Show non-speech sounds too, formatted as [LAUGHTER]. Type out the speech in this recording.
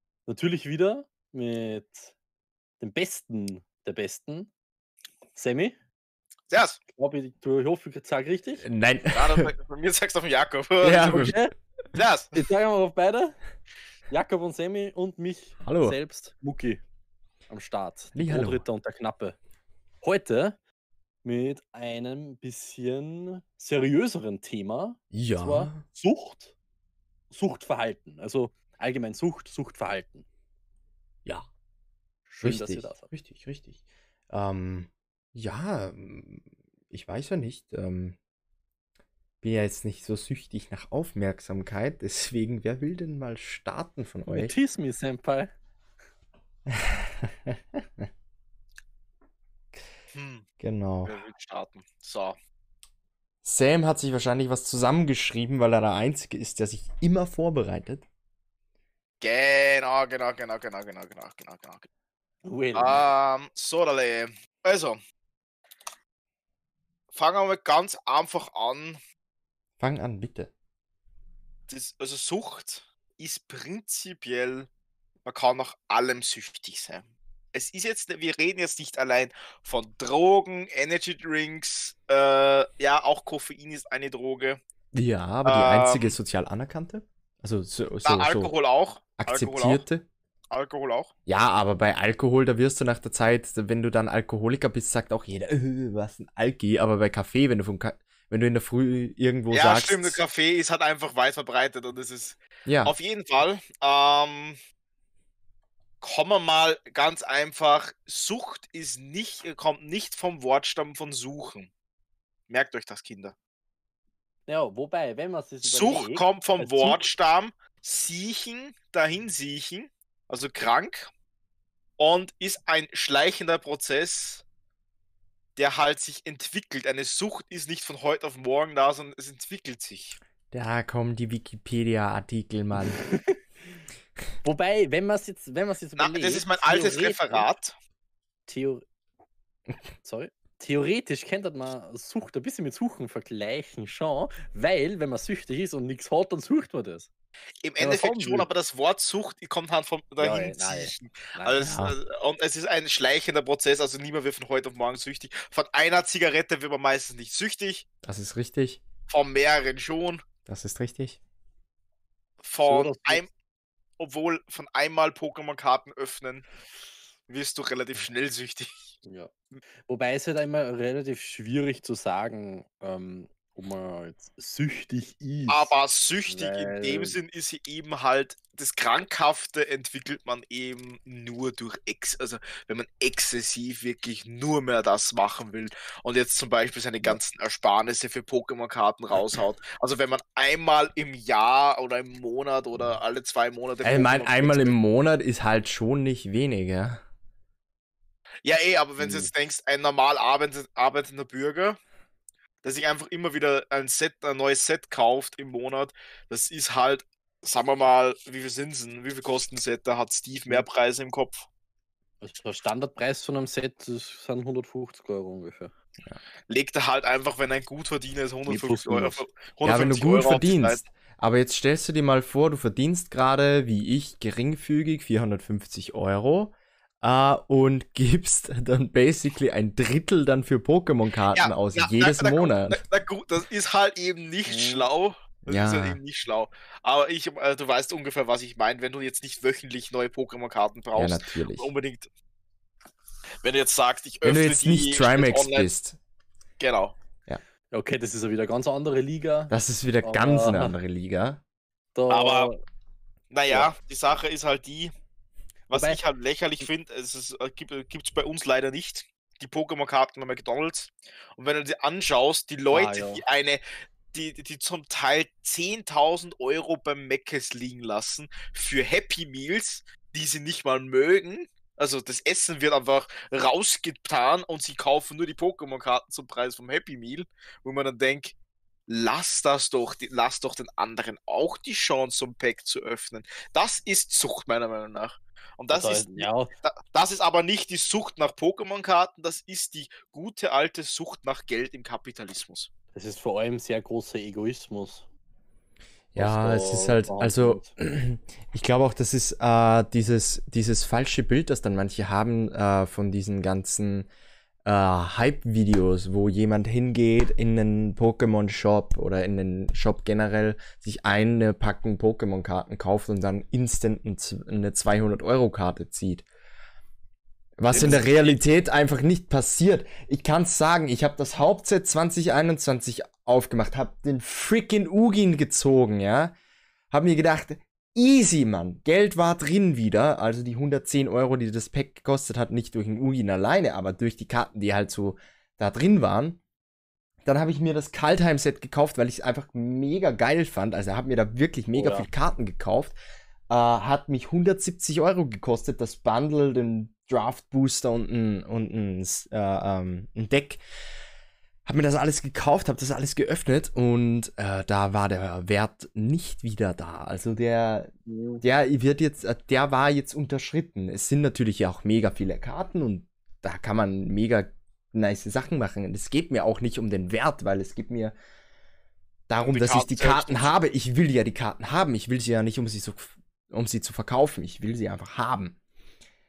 Natürlich wieder mit dem Besten der Besten, Sammy. Servus. Glaub ich, du, ich hoffe, ich sage richtig. Nein. Ja, das, bei mir sagst du auf den Jakob. [LAUGHS] Ja, gut. Okay, Servus. ich sage mal auf beide. Jakob und Sammy und mich Hallo. selbst, Mucki, am Start. Der. Brotritter und der Knappe. Heute mit einem bisschen seriöseren Thema. Ja. zwar Sucht, Suchtverhalten. Also allgemein Sucht, Suchtverhalten. Ja. Schön, dass ihr Richtig, da seid. richtig, richtig. Ähm, ja, ich weiß ja nicht. Ähm, bin ja jetzt nicht so süchtig nach Aufmerksamkeit, [LAUGHS] deswegen, wer will denn mal starten von euch? Tease me, Senpai. Hm, Genau. wer will starten? So. Sam hat sich wahrscheinlich was zusammengeschrieben, weil er der Einzige ist, der sich immer vorbereitet. Genau, genau, genau, genau, genau, genau, genau, genau. Well. Ähm, so, Dale. Also. Fangen wir mal ganz einfach an. Fang an, bitte. Das, also Sucht ist prinzipiell, man kann nach allem süchtig sein. Es ist jetzt, wir reden jetzt nicht allein von Drogen, Energy Drinks, äh, ja, auch Koffein ist eine Droge. Ja, aber die Ähm, einzige sozial anerkannte? Also so, so, Na, so Alkohol auch. Alkohol auch. akzeptierte? Alkohol auch. Ja, aber bei Alkohol, da wirst du nach der Zeit, wenn du dann Alkoholiker bist, sagt auch jeder, äh, was ein Alki. Aber bei Kaffee, wenn du von Ka wenn du in der Früh irgendwo Ja, sagst, stimmt, der Kaffee ist halt einfach weit verbreitet und es ist ja, auf jeden Fall. Ähm, kommen wir mal ganz einfach. Sucht ist nicht, kommt nicht vom Wortstamm von suchen. Merkt euch das, Kinder. ja, wobei, wenn man sich Sucht überlegt, kommt vom als Wortstamm siechen, dahin siechen, also krank, und ist ein schleichender Prozess, der halt sich entwickelt. Eine Sucht ist nicht von heute auf morgen da, sondern es entwickelt sich. da kommen die Wikipedia-Artikel, Mann. [LAUGHS] wobei, wenn man es jetzt, wenn man es jetzt Na, überlegt, das ist mein altes Referat. Theo Sorry. Theoretisch könnte man Sucht ein bisschen mit Suchen vergleichen, schon, weil, wenn man süchtig ist und nichts hat, dann sucht man das. Im Ja, Endeffekt schon, aber das Wort Sucht kommt halt Ja, dahin ja, nein. Nein, Also Ja. es, äh, und es ist ein schleichender Prozess, also niemand wird von heute auf morgen süchtig. Von einer Zigarette wird man meistens nicht süchtig, Das ist richtig. von mehreren schon, Das ist richtig. von das ein, obwohl von einmal Pokémon-Karten öffnen, wirst du relativ schnell süchtig. Ja. Wobei es halt immer relativ schwierig zu sagen, ähm, ob man jetzt süchtig ist. Aber süchtig in dem Weil- Sinn ist sie eben halt, das Krankhafte entwickelt man eben nur durch Ex, also wenn man exzessiv wirklich nur mehr das machen will und jetzt zum Beispiel seine ganzen Ersparnisse für Pokémon-Karten raushaut. Also wenn man einmal im Jahr oder im Monat oder alle zwei Monate. Ich meine, einmal im. Monat ist halt schon nicht weniger. Ja, eh, aber wenn du Hm. jetzt denkst, ein normal arbeit- arbeitender Bürger, der sich einfach immer wieder ein Set, ein neues Set kauft im Monat, das ist halt, sagen wir mal, wie viel sind denn? Wie viel kosten ein Set? Da hat Steve mehr Preise im Kopf. Also der Standardpreis von einem Set das sind 150 Euro ungefähr. Legt er halt einfach, wenn ein Gutverdiener ist, 150 Euro. minus. 150 Ja, wenn du gut Euro verdienst. Aber jetzt stellst du dir mal vor, du verdienst gerade, wie ich, geringfügig 450 Euro äh, und [LAUGHS] gibst dann basically ein Drittel dann für Pokémon-Karten aus, na, jedes na, na, Monat. Na, gut, das ist halt eben nicht Mhm. schlau. Das ist Ja. halt eben nicht schlau. Aber ich, äh, du weißt ungefähr, was ich meine, wenn du jetzt nicht wöchentlich neue Pokémon-Karten Ja, brauchst. natürlich. unbedingt. Wenn du jetzt sagst, ich Wenn öffne du jetzt die nicht Trimax bist, Genau. Ja, okay, das ist ja wieder eine ganz andere Liga. das ist wieder ganz eine Aber- andere Liga. Da, Aber- Naja, Ja. die Sache ist halt die, was Wobei- ich halt lächerlich finde, es äh, gibt es bei uns leider nicht. Die Pokémon-Karten bei McDonalds. Und wenn du dir anschaust, die Leute, Ah, ja. die eine, die, die- die zum Teil 10.000 Euro beim Meckes liegen lassen für Happy Meals, die sie nicht mal mögen. Also das Essen wird einfach rausgetan und sie kaufen nur die Pokémon-Karten zum Preis vom Happy Meal, wo man dann denkt, lass das doch, lass doch den anderen auch die Chance, so ein Pack zu öffnen. Das ist Sucht, meiner Meinung nach. Und das da- ist, ja, da- das ist aber nicht die Sucht nach Pokémon-Karten, das ist die gute alte Sucht nach Geld im Kapitalismus. Das ist vor allem sehr großer Egoismus. Ja, es ist halt, also [CLEARS THROAT] ich glaube auch, das ist äh, dieses, dieses falsche Bild, das dann manche haben äh, von diesen ganzen äh, Hype-Videos, wo jemand hingeht in einen Pokémon-Shop oder in den Shop generell, sich eine Packung Pokémon-Karten kauft und dann instant eine 200-Euro-Karte zieht. Was in der Realität einfach nicht passiert. Ich kann es sagen, ich habe das Hauptset 2021 aufgemacht, habe den freaking Ugin gezogen, ja. Hab mir gedacht, easy, Mann. Geld war drin wieder. Also die 110 Euro, die das Pack gekostet hat, nicht durch den Ugin alleine, aber durch die Karten, die halt so da drin waren. Dann habe ich mir das Kaltheim-Set gekauft, weil ich es einfach mega geil fand. Also habe mir da wirklich mega oh, ja. viel Karten gekauft. Äh, hat mich 170 Euro gekostet, das Bundle, den Draft Booster und ein, und ein, äh, ähm, ein Deck. Hab mir das alles gekauft, hab das alles geöffnet und äh, da war der Wert nicht wieder da. Also der, der wird jetzt, äh, der war jetzt unterschritten. Es sind natürlich auch mega viele Karten und da kann man mega nice Sachen machen. Es geht mir auch nicht um den Wert, weil es geht mir darum, dass ich die Karten habe. Ich will ja die Karten haben. Ich will sie ja nicht, um sie, so, um sie zu verkaufen. Ich will sie einfach haben.